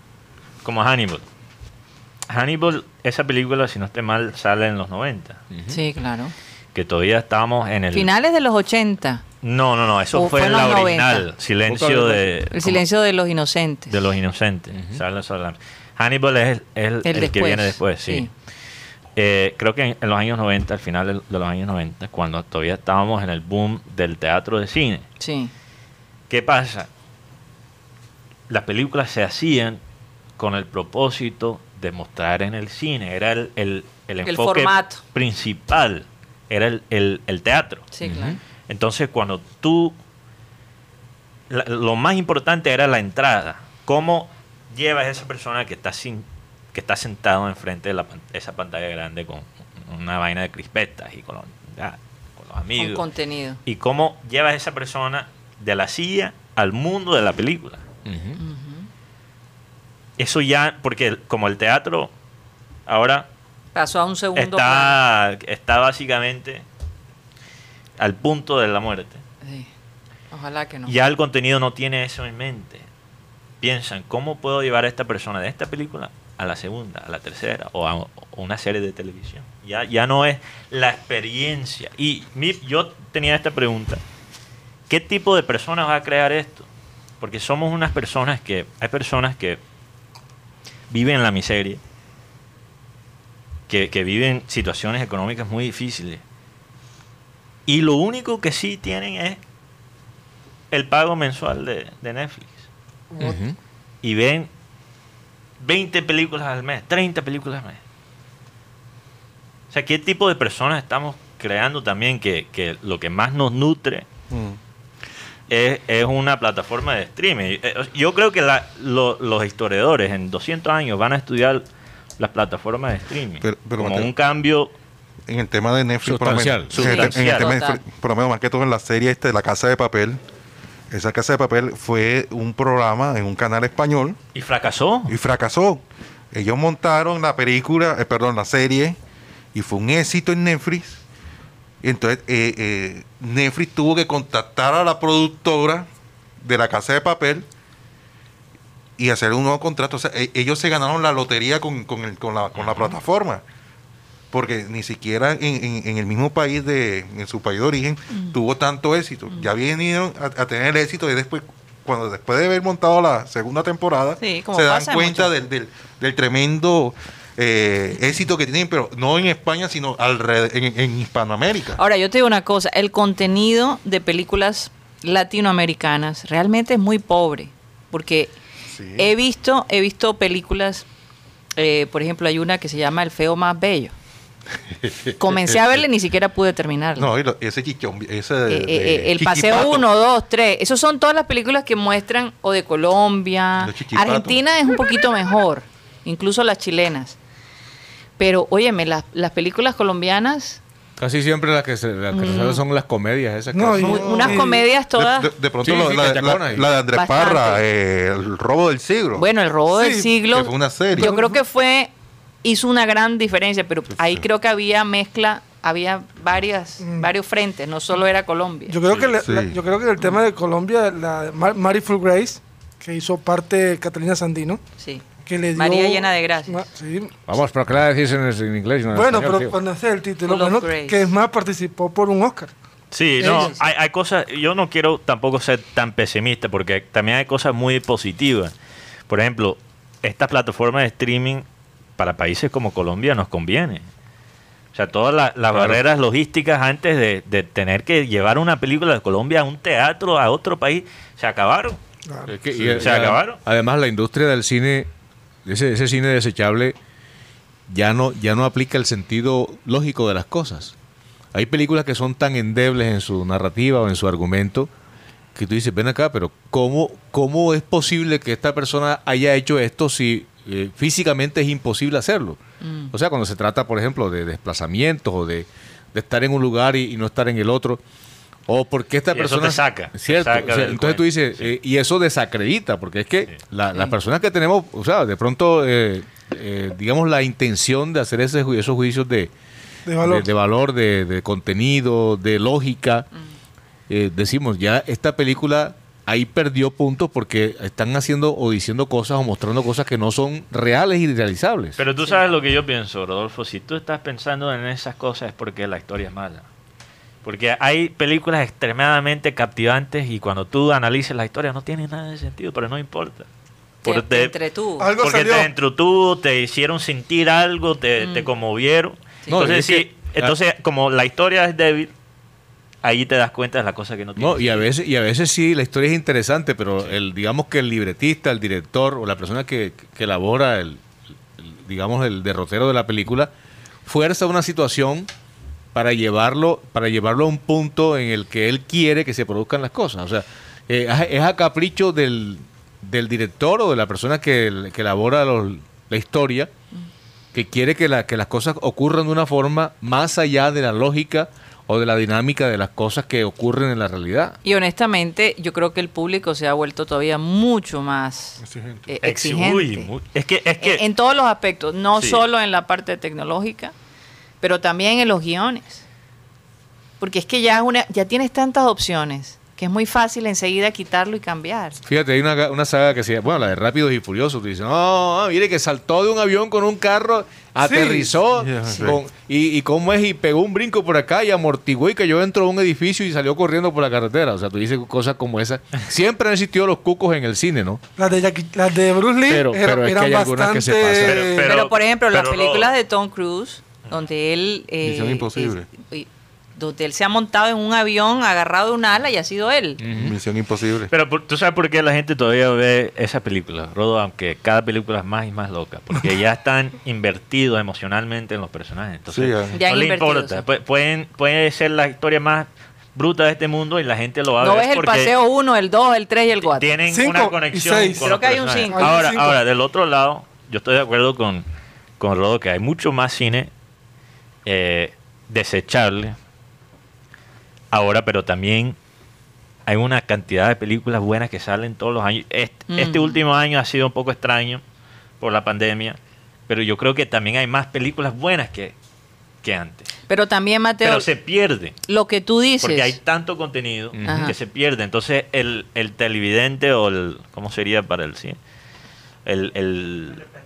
Como Hannibal. Hannibal, esa película, si no esté mal, sale en los 90. Sí, claro. Que todavía estábamos en el... Finales de los 80, No, no, no, eso O fue, fue en en la los original. 90. Silencio de... El ¿cómo? silencio de los inocentes. De los inocentes. Sale eso adelante. Hannibal es el, el- el que después, viene después, sí. sí. Eh, creo que en, en los años 90, al final del- de los años 90, cuando todavía estábamos en el boom del teatro de cine. Sí. ¿Qué pasa? Las películas se hacían con el propósito de mostrar en el cine. Era el, el, el El enfoque formato. principal. Era el, el- el teatro. Sí, claro. Entonces, cuando tú. la- lo más importante era la entrada. ¿Cómo llevas a esa persona que está, sin, que está sentado enfrente de la pan- esa pantalla grande con una vaina de crispetas y con los, ya, con los Con amigos? contenido. y cómo llevas a esa persona de la silla al mundo de la película. Eso ya, porque el- como el teatro ahora Pasó a un segundo plano. está, está básicamente al punto de la muerte, Sí. Ojalá que no. ya el contenido no tiene eso en mente. Piensan, ¿cómo puedo llevar a esta persona de esta película a la segunda, a la tercera o a o una serie de televisión? Ya, ya no es la experiencia. Y mi- yo tenía esta pregunta. ¿Qué tipo de personas va a crear esto? Porque somos unas personas que, hay personas que viven en la miseria, que, que viven situaciones económicas muy difíciles. Y lo único que sí tienen es el pago mensual de, de Netflix. Y ven 20 películas al mes, 30 películas al mes. O sea, ¿qué tipo de personas estamos creando también que, que lo que más nos nutre Mm. es, es una plataforma de streaming? Eh, o- Yo creo que la- lo- los historiadores en 200 años van a estudiar las plataformas de streaming Pero- pero como Mateo- un cambio En el tema de Netflix, por lo menos. Sustancial. En el te- en el Sustancial. tema de Total. Netflix, por lo menos más que todo en la serie este de La Casa de Papel. Esa Casa de Papel fue un programa en un canal español y fracasó. y fracasó. Ellos montaron la película, eh, perdón, la serie y fue un éxito en Netflix. Entonces, eh, eh, Netflix tuvo que contactar a la productora de la Casa de Papel y hacer un nuevo contrato. O sea, e- ellos se ganaron la lotería con, con el- con la, con la plataforma. Porque ni siquiera en, en- en el mismo país, de, en su país de origen, tuvo tanto éxito. Ya vinieron a, a tener éxito y después, cuando después de haber montado la segunda temporada, Sí, como se dan pasa en cuenta muchos. del, del- del tremendo eh, éxito que tienen, pero no en España, sino alrededor, en, en Hispanoamérica. Ahora, yo te digo una cosa, el contenido de películas latinoamericanas realmente es muy pobre, porque Sí. he visto, he visto películas, eh, por ejemplo, hay una que se llama El feo más bello. Comencé a verla y ni siquiera pude terminarla. No, y lo- ese chichón, ese Eh, de- eh, de eh, el paseo Chiquipato. 1, 2, 3, esas son todas las películas que muestran, o de Colombia, De Chiquipato. Argentina es un poquito mejor, incluso las chilenas. Pero, óyeme, las, las películas colombianas Casi siempre las que se las que se son las comedias esas. que No, hacen. y- Muy- unas y- comedias de- todas. De, de pronto Sí, lo- sí, la, cachacona la- y- la de Andrés Bastante. Parra, eh, el robo del siglo. Bueno, el robo del Sí, siglo. que fue una serie. Yo creo que fue. Hizo una gran diferencia, pero ahí creo que había mezcla, había varias, varios frentes, no solo era Colombia. Mm. Yo creo, que la- Sí. la- yo creo que el tema de Colombia, la Mar- Marry Full Grace, que hizo parte de Catalina Sandino. Sí. Que le dio María llena de gracia. Ma- sí. Vamos, pero ¿qué la decís en, en inglés? y no en Bueno, español, pero tío? cuando hace el título, Full of bueno, grace. que es más, participó por un Oscar. Sí, Sí, no, sí, sí. Hay, hay cosas, yo no quiero tampoco ser tan pesimista porque también hay cosas muy positivas. Por ejemplo, esta plataforma de streaming para países como Colombia nos conviene. O sea, todas la- las barreras logísticas antes de, de tener que llevar una película de Colombia a un teatro, a otro país, se acabaron. Es que- y- Sí. y ¿Se a- acabaron? Además, la industria del cine, ese, ese cine desechable, ya no, ya no aplica el sentido lógico de las cosas. Hay películas que son tan endebles en su narrativa o en su argumento que tú dices, ven acá, pero ¿cómo, cómo es posible que esta persona haya hecho esto si eh, físicamente es imposible hacerlo? O sea, cuando se trata, por ejemplo, de desplazamientos o de, de estar en un lugar y, y no estar en el otro, o porque esta Y eso persona... te saca, te Cierto. saca o sea, del entonces cuento, tú dices, sí. eh, y eso desacredita, porque es que la- las personas que tenemos, o sea, de pronto, eh, eh, digamos, la intención de hacer ese, ju- esos juicios de, De valor. de, de valor, de, de contenido, de lógica. eh, decimos, ya esta película ahí perdió puntos porque están haciendo o diciendo cosas o mostrando cosas que no son reales y realizables. Pero tú sabes lo que yo pienso, Rodolfo. Si tú estás pensando en esas cosas es porque la historia es mala. Porque hay películas extremadamente captivantes y cuando tú analices la historia no tiene nada de sentido, pero no importa. Te, Porque- te entretuvo. Algo porque salió. te entretuvo, te hicieron sentir algo, te, Mm. te conmovieron. No, entonces, y es sí, que- ah. entonces como la historia es débil, ahí te das cuenta de la cosa que no tiene. No, y a veces, y a veces sí, la historia es interesante, pero el, digamos que el libretista, el director o la persona que, que elabora el, el- digamos, el derrotero de la película, fuerza una situación para llevarlo, para llevarlo a un punto en el que él quiere que se produzcan las cosas. O sea, eh, a- es a capricho del, del director o de la persona que, que elabora los- la historia que quiere que, la- que las cosas ocurran de una forma más allá de la lógica o de la dinámica de las cosas que ocurren en la realidad. Y honestamente, yo creo que el público se ha vuelto todavía mucho más Exigente. eh, Ex- uy, exigente. Eh, mu- es que, es que En, en todos los aspectos, no Sí. solo en la parte tecnológica, pero también en los guiones. Porque es que ya, es una, ya tienes tantas opciones que es muy fácil enseguida quitarlo y cambiar. Fíjate, hay una, una saga que se llama, bueno, la de Rápidos y Furiosos, tú dices, no, ah, mire que saltó de un avión con un carro, aterrizó, Sí. con- y, y cómo es, y pegó un brinco por acá y amortiguó y cayó dentro de un edificio y salió corriendo por la carretera. O sea, tú dices cosas como esas. Siempre han existido los cucos en el cine, ¿no? Las de, Jackie- las de Bruce Lee Pero- eran, pero es que eran hay algunas bastante... que se pasan. Pero- Pero, por ejemplo, las pero Ah. no- películas de Tom Cruise, donde él... eh, Misión Imposible. es- y- donde él se ha montado en un avión agarrado de un ala y ha sido él. Misión imposible. Pero por- tú sabes por qué la gente todavía ve esa película, Rodo, aunque cada película es más y más loca, porque ya están invertidos emocionalmente en los personajes. Entonces, Sí, ya. Ya no han le invertido, importa. sí. Pu- Pueden, puede ser la historia más bruta de este mundo y la gente lo va a No ver. ves el porque paseo 1, el 2, el 3 y el 4. Tienen Cinco una y conexión. seis. con Creo los que hay un personajes. cinco. Hay un Ahora, cinco. ahora, del otro lado, yo estoy de acuerdo con, con Rodo que hay mucho más cine eh, desechable. Ahora, pero también hay una cantidad de películas buenas que salen todos los años. Este, Mm. este último año ha sido un poco extraño por la pandemia, pero yo creo que también hay más películas buenas que, que antes. Pero también, Mateo, pero se pierde. lo que tú dices... Porque hay tanto contenido Ajá. que se pierde. Entonces, el, el televidente o el. ¿Cómo sería para el cine? El. El,